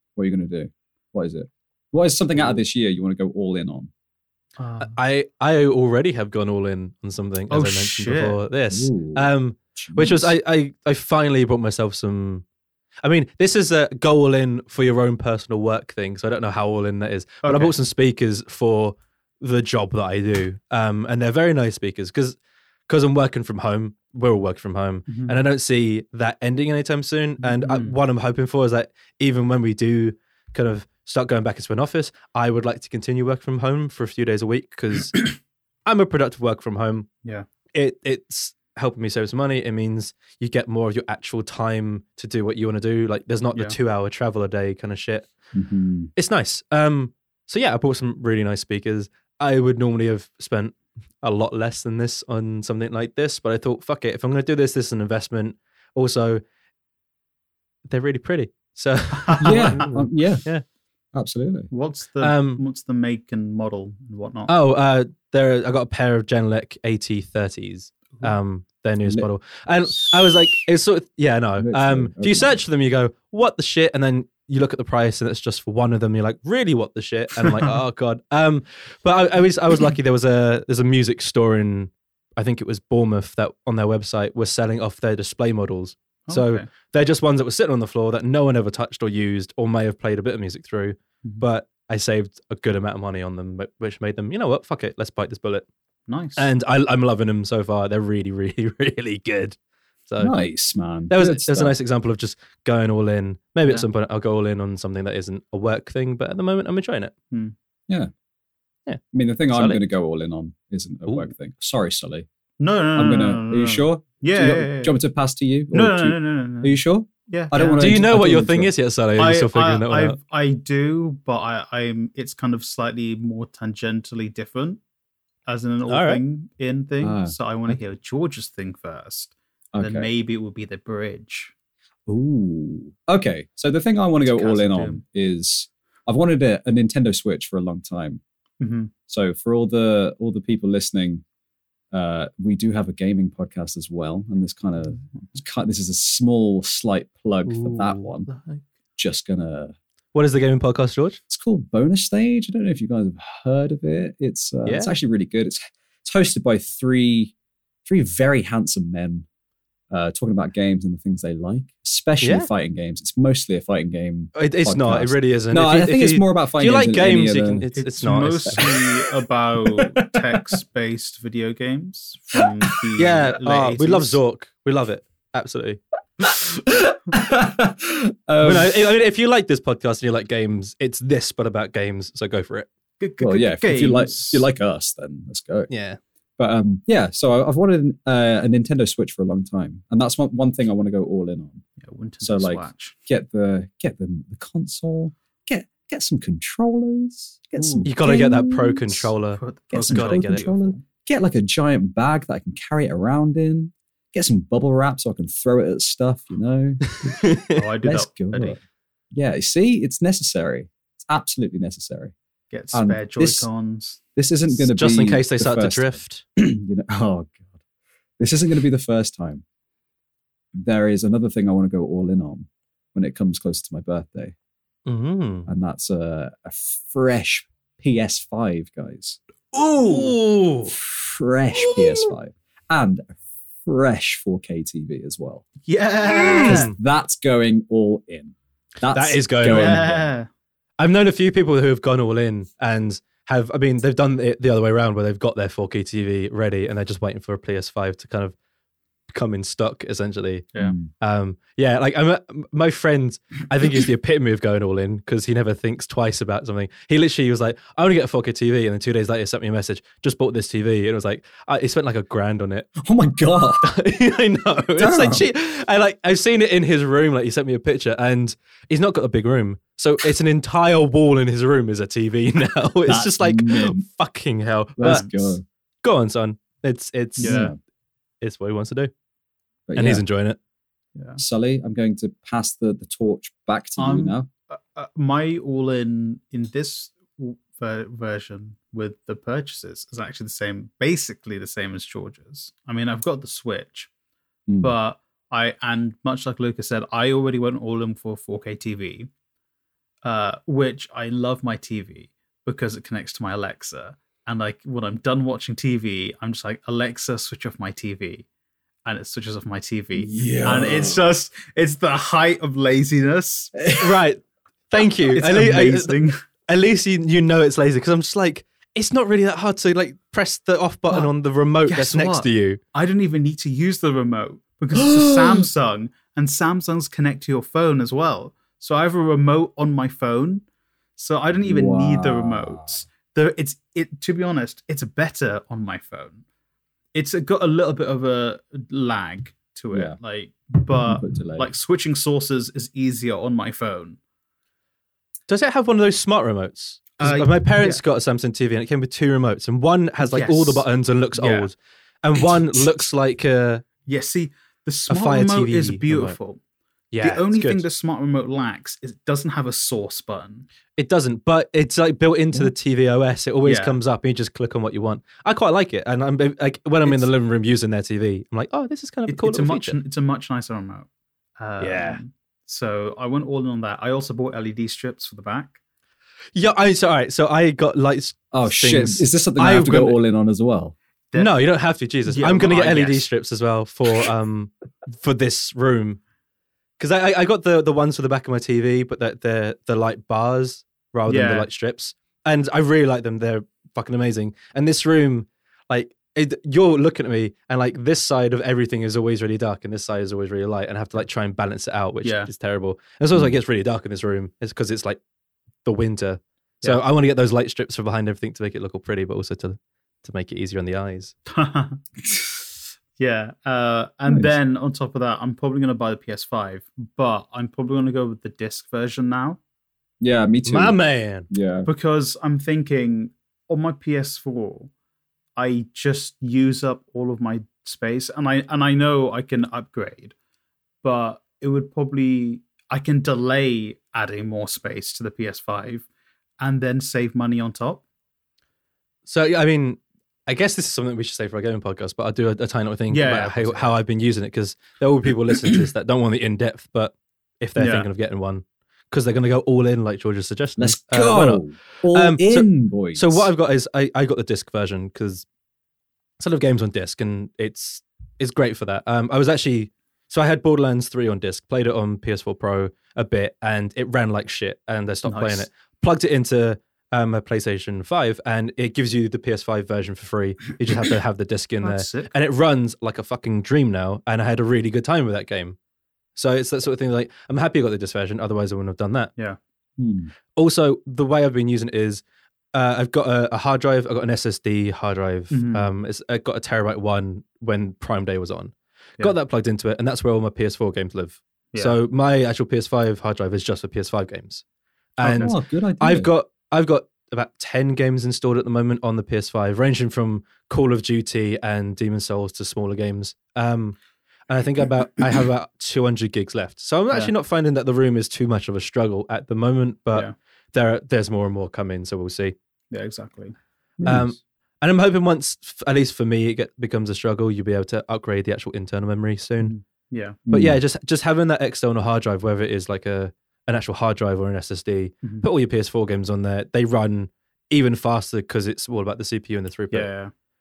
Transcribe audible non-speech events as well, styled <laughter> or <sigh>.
what are you going to do? What is it? What is something out of this year you want to go all in on? Ah. I I already have gone all in on something as Oh, I mentioned shit. before this, Ooh, um, which was jeez. I, I I finally bought myself some. I mean, this is a go all in for your own personal work thing, so I don't know how all in that is. But Okay. I bought some speakers for the job that I do, um, and they're very nice speakers because because I'm working from home. We're all working from home, Mhm. <laughs> Mm-hmm. and I don't see that ending anytime soon. And I, Mm. what I'm hoping for is that even when we do kind of start going back into an office, I would like to continue work from home for a few days a <clears throat> week because I'm a productive work from home. Yeah. it it's helping me save some money. It means you get more of your actual time to do what you want to do. Like there's not Yeah. the two hour travel a day kind of shit Mhm. it's nice. Um, so yeah, I bought some really nice speakers. I would normally have spent a lot less than this on something like this, but I thought, fuck it, if I'm going to do this, this is an investment. Also, they're really pretty. So <laughs> yeah, um, yeah, Yeah. absolutely. What's the Um, what's the make and model and whatnot? oh, uh, there I got a pair of Genelec AT30s. Um, their newest Lit- model, and I was like, it's sort of yeah, no. Literally, Um, if you okay. search for them, you go, what the shit, and then you look at the price, and it's just for one of them. You're like, really, what the shit? And I'm <laughs> like, oh god. Um, but I, I was I was lucky. There was a there's a music store in I think it was Bournemouth that on their website were selling off their display models. so- Oh, okay. They're just ones that were sitting on the floor that no one ever touched or used, or may have played a bit of music through. But I saved a good amount of money on them, but- which made them, you know what, fuck it, let's bite this bullet. nice. And I, I'm loving them so far. They're really, <laughs> really, really good. So Nice man. there was Good there's a stuff. nice example of just going all in. Maybe Yeah. at some point I'll go all in on something that isn't a work thing, but at the moment I'm enjoying it. I mean, the thing I'm Sully. going to go all in on isn't a Ooh. work thing. Sorry, Sully. no, no, no, I'm no, gonna. no, no, are you no. sure? Mm. Yeah. do yeah, you, want- yeah, do you want me to pass to you? Or No, do no, you- no, no, no, no. Are you sure? Yeah. I don't yeah. wanna- Do you know I what don't you're even feel- thing is yet, Sally? You're I, still figuring I, that one I, out. I do, but I, I'm. It's kind of slightly more tangentially different, as in an all, All right. thing in thing. Ah, so I want to hear George's thing first, and Okay. then maybe it will be the bridge. Ooh. Okay. So the thing I want to It's go all in Chasm on Doom. is I've wanted a, a Nintendo Switch for a long time. hmm So for all the all the people listening, uh, we do have a gaming podcast as well, and this kind Mm-hmm. of this is a small, slight plug for that one. Just gonna What is the gaming podcast, George? It's called Bonus Stage. I don't know if you guys have heard of it. It's uh, it's Yeah. actually really good. It's it's hosted by three three very handsome men uh, talking about games and the things they like, especially Yeah. fighting games. It's mostly a fighting game. It, it's not. It Podcast. really isn't. no, If I you- think if it's you- more about If fighting. you like games, than any games, you other- can, <laughs> it's, it's, not. It's- mostly <laughs> about text-based video games from <laughs> the yeah, late uh, we love 80s. Zork. We love it. Absolutely. Um, But no, I I mean, if you like this podcast and you like games, it's this but about games. So go for it. G- g- well, g- yeah. If, if you like games. if you like us, then let's go. Yeah. But um, yeah, so I- I've wanted uh, a Nintendo Switch for a long time, and that's one, one thing I want to go all in on. Yeah, Winter So, like, Swatch. Get the get the, the console, get get some controllers, get some. Ooh. You got to get that pro <laughs> games, controller. Put- Get put some gotta pro God, get it. controller. Get like a giant bag that I can carry it around in. Get some bubble wrap so I can throw it at stuff. <laughs> You know. Oh, I do Let's that. go. already. Yeah, you see, it's necessary. It's absolutely necessary. Get And spare this- Joy-Cons. This isn't going to be Just in case they the start to first- drift. <clears throat> you know, oh god, this isn't going to be the first time. There is another thing I want to go all in on when it comes closer to my birthday, Mm. and that's a, a fresh PS5, guys. Ooh. Fresh PS5 and a fresh 4K TV as well. Yeah. That's going all in. That's That is going all in. Yeah. <clears throat> I've known a few people who have gone all in and have, I mean, they've done it the other way around where they've got their 4K TV ready and they're just waiting for a PS5 to kind of come in stock, essentially. Yeah. Mm. Um, yeah, like I'm a, my friend, I think he's the epitome of going all in because he never thinks twice about something. He literally was like, I want to get a 4K TV. And then two days later, sent me a message, just bought this TV. And it was like, I, he spent like a grand on it. Oh my god! <laughs> I know. It's Damn. like cheap. I like I've seen it in his room. Like he sent me a picture, and he's not got a big room, so it's an entire wall in his room is a TV <laughs> now. It's That's just like <laughs> mint. fucking hell. Let's But go. Mm. go on, son. It's it's Yeah. it's what he wants to do, But and yeah. he's <laughs> enjoying it. Yeah. Sully, I'm going to pass the, the torch back to you Um, now. Uh, uh, my all in in this w- ver- version with the purchases is actually the same, basically the same as George's. I mean, I've got the Switch, Mm. but I and much like Lucas said, I already went all in for 4K TV, uh, which I love my TV because it connects to my Alexa. And like when I'm done watching TV, I'm just like Alexa, switch off my TV, and it switches off my TV. yeah. And it's just it's the height of laziness. right. Thank you. <laughs> It's at, lea- I- amazing. at least you, you know it's lazy because I'm just like it's not really that hard to like press the off button Well, on the remote guess that's next what? to you. I don't even need to use the remote because it's <gasps> a Samsung and Samsungs connect to your phone as well. So I have a remote on my phone. So I don't even need the Wow. remotes. The, it's it to be honest, it's better on my phone. It's got a little bit of a lag to it. Yeah. Like Mm-hmm, but Input delay. like switching sources is easier on my phone. Does it have one of those smart remotes? 'Cause Uh, my parents got a Samsung TV and it came with two remotes, and one has like all the Yes. buttons and looks Yeah. old, and one looks like uh, a Yeah, see, the smart Fire remote TV is remote. beautiful. yeah. the only it's good. thing the smart remote lacks is it doesn't have a source button. it doesn't, but it's like built into the TV OS. It always Mm-hmm. Yeah. comes up, and you just click on what you want. I quite like it, and I'm like when I'm in the It's- living room using their TV, I'm like, oh, this is kind of a It- cool it's a little much feature. it's a much nicer remote. Um, Yeah. So I went all in on that. I also bought LED strips for the back. Yeah, I so all right, so I got lights. Oh shit! things. Is this something I I've have to go gonna- all in on as well? That- no, you don't have to, Jesus. Yeah, I'm gonna well, get I LED guess. strips as well for um for this room because I, I I got the the ones for the back of my TV, but they're they're, they're like bars rather than Yeah. the light strips, and I really like them. They're fucking amazing. And this room, like it, you're looking at me, and like this side of everything is always really dark, and this side is always really light, and I have to like try and balance it out, which Yeah. is terrible. And as well as Mm. it gets really dark in this room, it's because it's like the winter. So I want to get those light strips from behind everything to make it look all pretty, but also to to make it easier on the eyes. <laughs> yeah. Uh, and Nice. then on top of that, I'm probably going to buy the PS5, but I'm probably going to go with the disc version now Yeah, me too. My man. Yeah, because I'm thinking on my PS4, I just use up all of my space, and I and I know I can upgrade, but it would probably I can delay adding more space to the PS5, and then save money on top. So yeah, I mean, I guess this is something we should say for our gaming podcast, but I'll do a, a tiny little thing Yeah, yeah, about of course, how, yeah. how I've been using it because there will be people listening to this that don't want the in depth, but if they're Yeah. thinking of getting one, because they're going to go all in, like George's suggestion. Let's Uh, why not? go. All Um, so- in, boys. So what I've got is I, I got the disc version because it's a lot of games on disc and it's it's great for that. Um, I was actually so I had Borderlands three on disc, played it on PS4 Pro a bit, and it ran like shit, and I stopped Nice. playing it. Plugged it into um, a PlayStation Five, and it gives you the PS5 version for free. You just have to have the disc in there, That's sick. and it runs like a fucking dream now. And I had a really good time with that game. So it's that sort of thing. Like I'm happy I got the disc version, otherwise I wouldn't have done that Hmm. also the way I've been using it is uh, I've got a, a hard drive. I've got an SSD hard drive. Mhm. Um, it's, I got a terabyte one when Prime Day was on. Yeah. Got that plugged into it, and that's where all my PS4 games live. Yeah. So my actual PS5 hard drive is just for PS5 games, and oh, good idea. Hmm. I've got I've got about ten games installed at the moment on the PS5, ranging from Call of Duty and Demon Souls to smaller games. Um, and I think about I have <coughs> about two hundred gigs left, so I'm actually Yeah. not finding that the room is too much of a struggle at the moment. But Yeah. there there's more and more coming, so we'll see. Yeah, exactly. um, And I'm hoping once, f- at least for me, it get, becomes a struggle. You'll be able to upgrade the actual internal memory soon. Yeah. Hmm. But yeah, just just having that external hard drive, whether it is like a an actual hard drive or an SSD, Mhm. put all your PS4 games on there. They run even faster because it's all about the CPU and the throughput. Yeah.